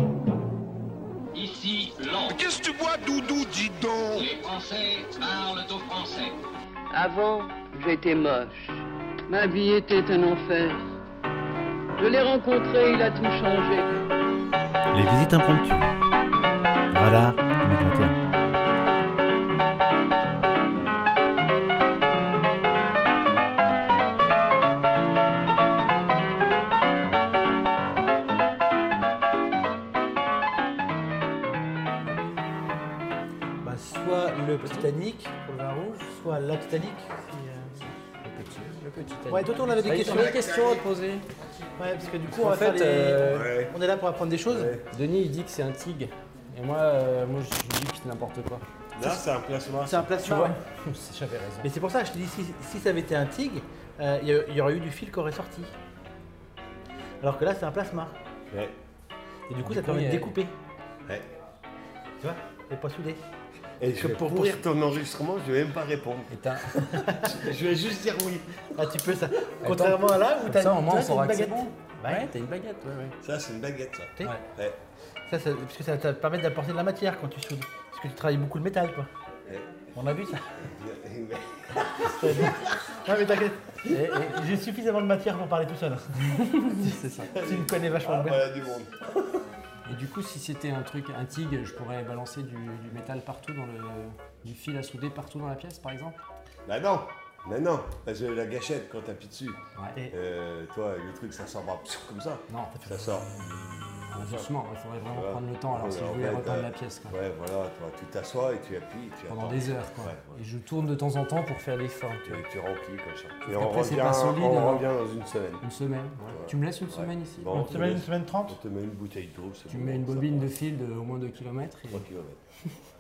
dons. Les Français parlent aux Français. Avant, j'étais moche. Ma vie était un enfer. Je l'ai rencontré, il a tout changé. Les visites impromptues. Radar 2021. Bah, soit le Titanic pour le vin rouge, soit la Titanic. si, Le petit euh, Ouais, Toto, on avait des Ah, ils questions. ont des questions à te poser. Ouais, parce que du coup, En on va faire fait, les- euh, Ouais. On est là pour apprendre des choses. Denis, il dit que c'est un tigre. Et moi, euh, moi je dis que c'est n'importe quoi. Là, c'est un plasma. C'est un placement. C'est- J'avais raison. Mais c'est pour ça, je te dis, si, si ça avait été un tigre, euh, il y, il y aurait eu du fil qui aurait sorti. Alors que là, c'est un plasma. Ouais. Et du coup, Du ça coup, permet il y de a- découper. Ouais. Tu vois Et pas souder. Et je vais pour- pour pourrir ton enregistrement, je vais même pas répondre. Et t'as- Je vais juste dire oui. Là, Ah, tu peux ça. Contrairement à là où t'as ça, au moins, toi, on t'as saura une que c'est baguette. bon. Ouais. Ouais, t'as une baguette. Ouais, ouais. Ça, c'est une baguette, ça. T'es- Ouais. Ouais. Ça, ça- parce que ça te permet d'apporter de la matière quand tu soudes. Parce que tu travailles beaucoup le métal, quoi. Ouais. On a vu ça. Ah, Ouais. Non, mais t'inquiète. Eh, J'ai suffisamment de matière pour parler tout seul. C'est ça. Tu me connais vachement Ah, bien. voilà du monde. Et du coup, si c'était un truc, un tig, je pourrais balancer du, du métal partout dans le. du fil à souder partout dans la pièce, par exemple. Bah non. Bah non. Parce que la gâchette, quand t'appuies dessus, Ouais. euh, toi, le truc, ça sort pas comme ça. Non, Ça sort. doucement, il faudrait vraiment Voilà. prendre le temps. Alors, si je En voulais fait, repeindre euh, la pièce, quoi. Ouais, voilà. Toi, tu t'assois et tu appuies et tu Pendant attends. des heures, quoi. Ouais, ouais. Et je tourne de temps en temps pour faire l'effort. tu Tu, vois. tu remplis comme ça. Et qu'après, on c'est revient, pas solide, on alors. revient dans une semaine. Une semaine. ouais. Voilà. Tu me laisses une Ouais. semaine ici Bon, on Une te semaine, une laisse- semaine On trente. te met une bouteille d'eau. c'est Tu bon, mets une ça bobine prend de fil de au moins 2 km. Et... trois kilomètres.